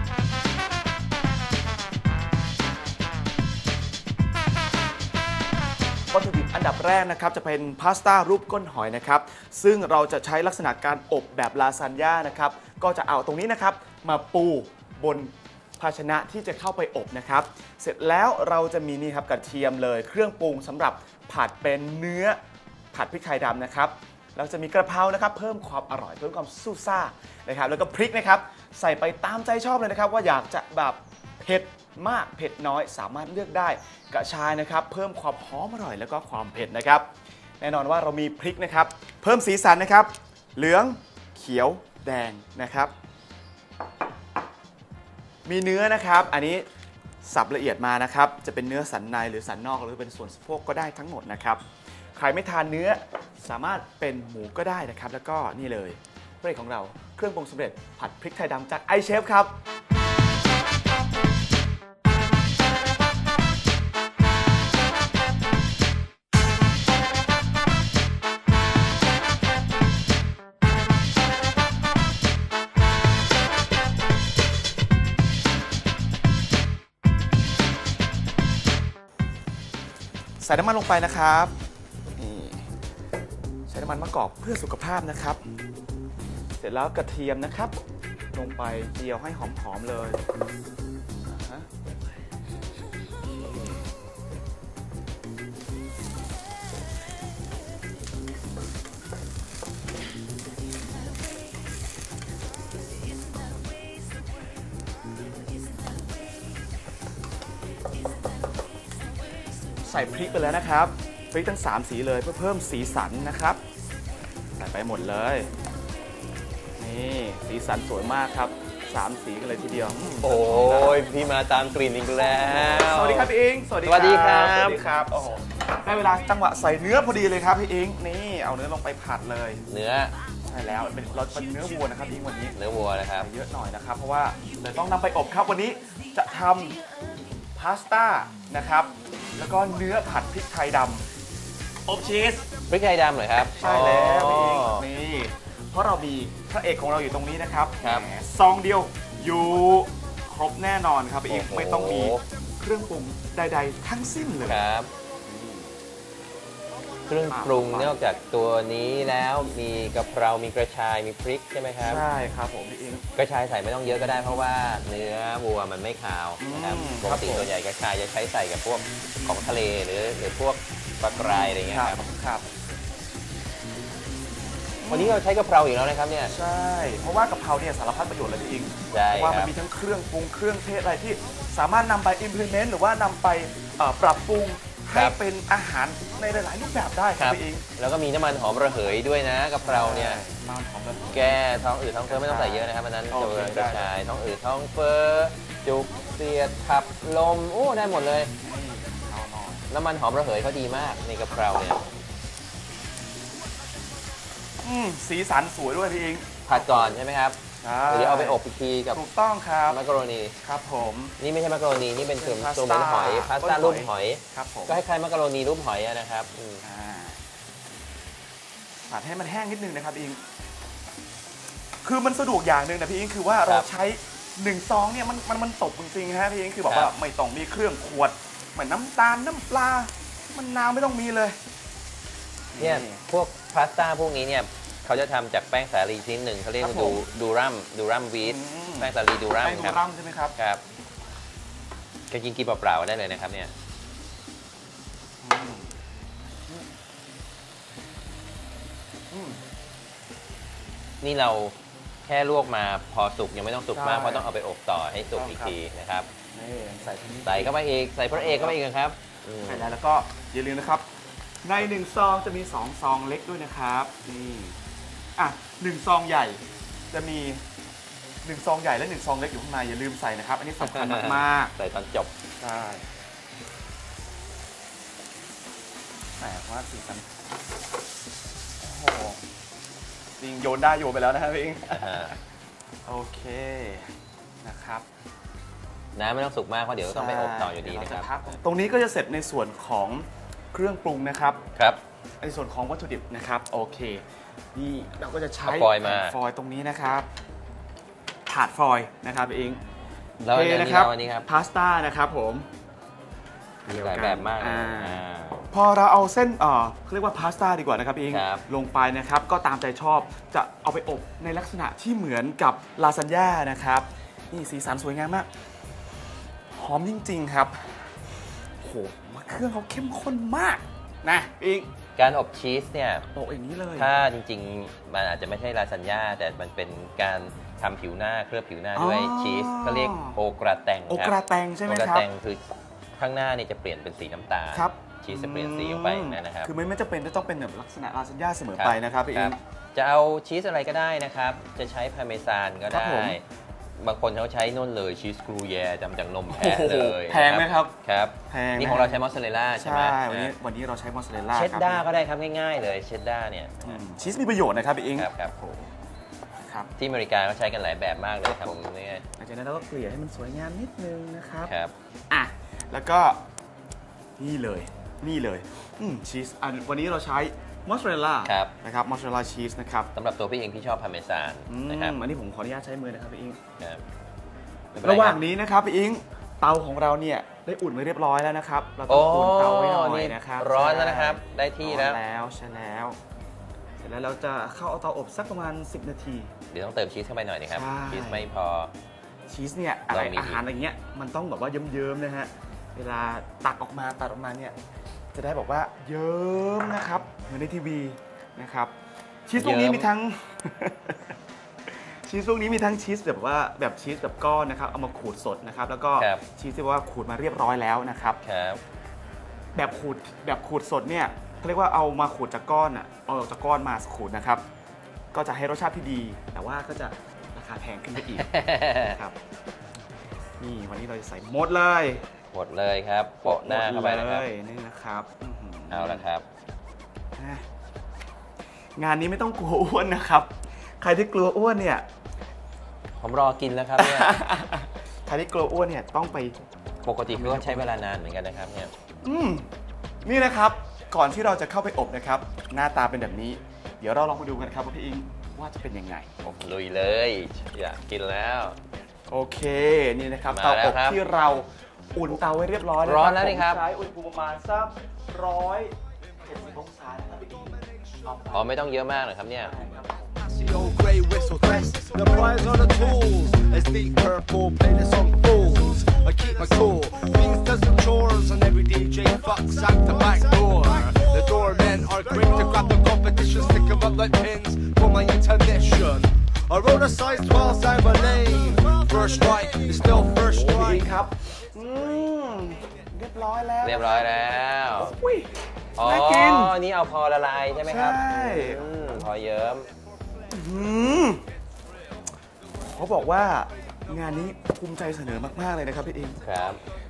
วัตถุดิบอันดับแรกนะครับจะเป็นพาสต้ารูปก้นหอยนะครับซึ่งเราจะใช้ลักษณะการอบแบบลาซานญ่านะครับก็จะเอาตรงนี้นะครับมาปูบนภาชนะที่จะเข้าไปอบนะครับ เสร็จแล้วเราจะมีนี่ครับกระเทียมเลย เครื่องปรุงสำหรับผัดเป็นเนื้อผัดพริกไทยดำนะครับเราจะมีกระเพรานะครับ เพิ่มความอร่อยเพิ่มความซู่ซ่านะครับ แล้วก็พริกนะครับ ใส่ไปตามใจชอบเลยนะครับ ว่าอยากจะแบบ เผ็ดมากเผ็ดน้อยสามารถเลือกได้กระชายนะครับ เพิ่มความหอมอร่อยแล้วก็ความเผ็ดนะครับ แน่นอนว่าเรามีพริกนะครับ เพิ่มสีสันนะครับ เหลืองเขียวแดงนะครับ มีเนื้อนะครับ อันนี้สับละเอียดมานะครับ จะเป็นเนื้อสันในหรือสันนอกหรือเป็นส่วนสะโพกก็ได้ทั้งหมดนะครับ ใครไม่ทานเนื้อสามารถเป็นหมูก็ได้นะครับ แล้วก็นี่เลยพระเอกของเราเครื่องปรุงสำเร็จผัดพริกไทยดำจากไอเชฟครับ ใส่น้ำมันลงไปนะครับนี่ใช้น้ำมันมะกอกเพื่อสุขภาพนะครับ เสร็จแล้วกระเทียมนะครับ ลงไปเจียวให้หอมๆเลย ใส่พริกไปแล้วนะครับพริกทั้ง 3 สีเลยเพื่อเพิ่มสีสันนะครับ ใส่ไปหมดเลย นี่สีสันสวยมากครับสามสีกันเลยทีเดียวอืมโอ้ยพี่มาตามกลิ่นอีกแล้ว สวัสดีครับพี่อิงสวัสดีสวัสดีครับสวัสดีครับโอ้โหได้เวลาจังหวะใส่เนื้อพอดีเลยครับพี่อิงนี่เอาเนื้อลงไปผัดเลย เนื้อใช่แล้วเป็นเราเป็นเนื้อวัวนะครับพี่อิงวันนี้เนื้อวัวนะครับใส่เยอะหน่อยนะครับ เพราะว่าเลยต้องนำไปอบครับวันนี้จะทำพาสต้านะครับ แล้วก็เนื้อผัดพริกไทยดำอบชีส พริกไทยดำเหรอครับใช่แล้วอ๋พี่อิงอนี่เพราะเรามีพระเอกของเราอยู่ตรงนี้นะครับครับแหมซองเดียวอยู่ครบแน่นอนครับพี่อิงโอ้โห ไม่ต้องมีเครื่องปรุงใด ๆ ทั้งสิ้นเลย ครับ เครื่องปรุงนอกจากตัวนี้แล้วมีกะเพรา มีกระชาย มีพริกใช่ไหมครับ ใช่ครับผมพี่อิง กระชายใส่ไม่ต้องเยอะก็ได้เพราะว่าเนื้อวัวมันไม่ขาวนะครับอืมปกติครับผม ส่วนใหญ่กระชายจะใช้ใส่กับพวกของทะเลหรือหรือพวกปลากรายอะไรเงี้ยครับ ครับ วันนี้เราใช้กะเพราอีกแล้วนะครับเนี่ย ใช่ เพราะว่ากะเพราเนี่ยสารพัดประโยชน์เลยพี่อิงใช่เพราะว่าคมันรับ มีทั้งเครื่องปรุงเครื่องเทศอะไรที่สามารถนำไป implement หรือว่านำไปเอ่อปรับปรุง ให้เป็นอาหารในหลายๆรูปแบบได้คครัรับบพี่อิงแล้วก็มีน้ำมันหอมระเหยด้วยนะกะเพราเนี่ยมันหอมแบบแก้ท้องอืดท้องเฟ้อไม่ต้องใส่เยอะนะครับอันนั้นโอตัวเคกระชายท้องอืดท้องเฟ้อจุกเสียดขับลมโอ้ได้หมดเลยเอาหน่อยน้ำมันหอมระเหยเขาดีมากในกะเพราเนี่ยอืมสีสันสวยด้วยพี่อิงผัดก่อนใช่ไหมครับ ใช่เดี๋ยวเอาไปอบอีกทีกับถูกต้องครับมักกะโรนีครับผมนี่ไม่ใช่มักกะโรนีนี่เป็นเป็นตัวเหมือนหอยพาพาสสต้าต้ารูรูปปหหออยยครับผมก็คล้ายๆมักกะโรนีรูปหอยอะนะครับอืมอ่าผัดให้มันแห้งนิดนึงนะครับพี่อิงคือมันสะดวกอย่างหนึ่งนะพี่อิงคือว่าเราใช้หนึ่งซองเนี่ยมันมันมันตกจริงๆฮะพี่อิงคือบอกว่าไม่ต้องมีเครื่องขวดเหมือนน้ำตาลน้ำปลามันนาวไม่ต้องมีเลยเนี่ยพวกพาสต้าพวกนี้เนี่ย เขาจะทำจากแป้งสาลีชนิดหนึ่งเขาเรียกว่าดูดูรัมดูรัมวีทอืม แป้งสาลีดูรัมแป้งดูครับรัมใช่ไหมครับครับจะกินกินเปล่าๆได้เลยนะครับเนี่ยอืม นี่เราแค่ลวกมาพอสุกยังไม่ต้องสุกมากใช่เพราะต้องเอาไปอบต่อให้สุกอีกครับทีนะครับนี่ใส่ที่นี่ใส่เข้าไปอีกใส่พระเอกเข้าไปอีกนะครับอืมใส่แล้วแล้วก็อย่าลืมนะครับ ในหนึ่งซองจะมีสองซองเล็กด้วยนะครับนี่ อะหนึ่งซองใหญ่จะมีหนึ่งซองใหญ่และหนึ่งซองเล็กอยู่ข้างในอย่าลืมใส่นะครับ อันนี้สำคัญมากใส่ตอนจบๆใช่แต่ว่าสีสันโอ้โหจริงโยนได้โยนไปแล้วนะครับพี่อิงอ่าฮะโอเคนะครับ น้ำไม่ต้องสุกมากเพราะเดี๋ยวต้องไปอบต่ออยู่ดีเานะคจรับพักตรงนี้ก็จะเสร็จในส่วนของเครื่องปรุงนะครับ ครับ ในส่วนของวัตถุดิบนะครับโอเค นี่เราก็จะใช้เอาฟอยล์มา แผ่นฟอยล์ตรงนี้นะครับ ถาดฟอยล์นะครับพี่อิงแล้วอันเทนี้นะครับเราอันนี้ครับพาสต้านะครับผม มีหลายแบบมากเลยอ่า อ่า พอเราเอาเส้นเอ่อเขาเรียกว่าพาสต้าดีกว่านะครับพี่อิงครับ ลงไปนะครับ ก็ตามใจชอบจะเอาไปอบในลักษณะที่เหมือนกับลาซานญ่านะครับ นี่สีสันสวยงามมาก หอมจริง ๆ ครับโหเครื่องเขาเข้มข้นมากนะพี่อิง การอบชีสเนี่ยโปะอย่างนี้เลย ถ้าจริงๆ มันอาจจะไม่ใช่ลาซานญ่าแต่มันเป็นการทำผิวหน้าเคลือบผิวหน้าด้วยอ๋อ ชีสเขาเรียกโอกราแตงโอคกรัราบแตงใช่ไหมโอกราครับ แตงคือข้างหน้านี่จะเปลี่ยนเป็นสีน้ำตาลครับชีสจะเปลี่ยนสีออกไปอย่างนั้นนะครับ คือไม่ไม่จะเป็นจะต้องเป็นแบบลักษณะลาซานญ่าเสมอไปนะครับพี่คอิรังบจะเอาชีสอะไรก็ได้นะครับ จะใช้พาเมซานก็ครับได้ ผม บางคนเขาใช้นุ่นเลยชีสกรูแยจำจากนมแพะโอ้โหเลยแพงไหมครับครับแพงนี่นะของเราใช้มอสซาเรลล่าใช่ไหมใช่วันนี้อ่าวันนี้เราใช้มอสซาเรลล่าเชดครับด้าก็ได้ครับง่ายๆเลยเชดด้าเนี่ยอืมชีสมีประโยชน์นะครับพี่อิงครับครับครับที่อเมริกาเขาใช้กันหลายแบบมากเลยครับนี่หลังจากนั้นเราก็เกลี่ยให้มันสวยงามนิดนึงนะครับครับอะแล้วก็นี่เลยนี่เลยอืมชีสอันวันนี้เราใช้ มอสซาเรลล่าครับ นะครับมอสซาเรลล่าชีสนะครับสำหรับตัวพี่เองพี่ชอบพาเมซานอืมนะครับอันนี้ผมขออนุญาตใช้มือนะครับพี่อิงครับระหว่างนี้นะครับพี่อิงเตาของเราเนี่ยได้อุ่นไว้เรียบร้อยแล้วนะครับเราต้โอ้องอุ่นเตาไว้หน่อยนี่นะครับร้อนแล้วนะครับ ได้ที่แล้วร้อนแล้วใช่แล้วเสร็จแล้วเราจะเข้าเอาเตาอบสักประมาณ 10 นาที เดี๋ยวต้องเติมชีสเข้าไปหน่อยนะครับใช่ชีสไม่พอชีสเนี่ยอะไรเรามีอาหารอะไรเงี้ยมันต้องแบบว่าเยิ้มๆนะฮะเวลาตักออกมาตัดออกมาเนี่ย จะได้บอกว่าเยิ้มนะครับ เหมือนในทีวีนะครับ ชีสพวกนี้เยิ้มมีทั้ง ชีสพวกนี้มีทั้งชีสแบบว่าแบบชีสแบบก้อนนะครับ เอามาขูดสดนะครับ แล้วก็ครับ ชีสที่ว่าขูดมาเรียบร้อยแล้วนะครับ ครับ แบบขูดแบบขูดสดเนี่ยเขาเรียกว่าเอามาขูดจากก้อนอะเอาออกจากก้อนมาขูดนะครับ ก็จะให้รสชาติที่ดี แต่ว่าก็จะราคาแพงขึ้นไปอีกครับ นี่วันนี้เราจะใส่หมดเลย หมดเลยครับโปะหน้าเข้าไปนะครับหมดเลยนี่นะครับอื้อหืเอาละครับอะงานนี้ไม่ต้องกลัวอ้วนนะครับ ใครที่กลัวอ้วนเนี่ย ผมรอกินแล้วครับเนี่ยใครที่กลัวอ้วนเนี่ยต้องไปปกติก็ใช้เวลานานเหมือนกันนะครับเนี่ยอืมนี่นะครับก่อนที่เราจะเข้าไปอบนะครับ หน้าตาเป็นแบบนี้ เดี๋ยวเราลองมาดูกันครับว่าพี่อิงว่าจะเป็นยังไงผมลุยเลย อยากกินแล้ว โอเคนี่นะครับมาเตาแล้อวบครับที่เรา อุ่นเตาไว้เรียบร้อยแล้วร้อนแล้วนี่ครับ ผมใช้อุณหภูมิประมาณสักร้อยเจ็ดสิบองศานะครับพี่อิงเอาไปอ๋อไม่ต้องเยอะมากหรอกครับเนี่ย ครับ Casio grey whistle test. The prize are the tools. As deep purple play the song fools. I keep my cool. Means does the chores and every DJ fucks out the back door. The doormen are quick to grab the competition, stick 'em up like pins for my intermission. I roll a size 12 down my lane. First strike is still first พี่อิง strike. ครับ อืมเรียบร้อยแล้วเรียบร้อยแล้วอุ้ยอ๋อน่ากินนี่เอาพอละลายใช่ไหมครับใช่ อืมพอเยิ้มอืมเขาบอกว่างานนี้ภูมิใจเสนอมาก ๆ เลยนะครับพี่อิง ครับ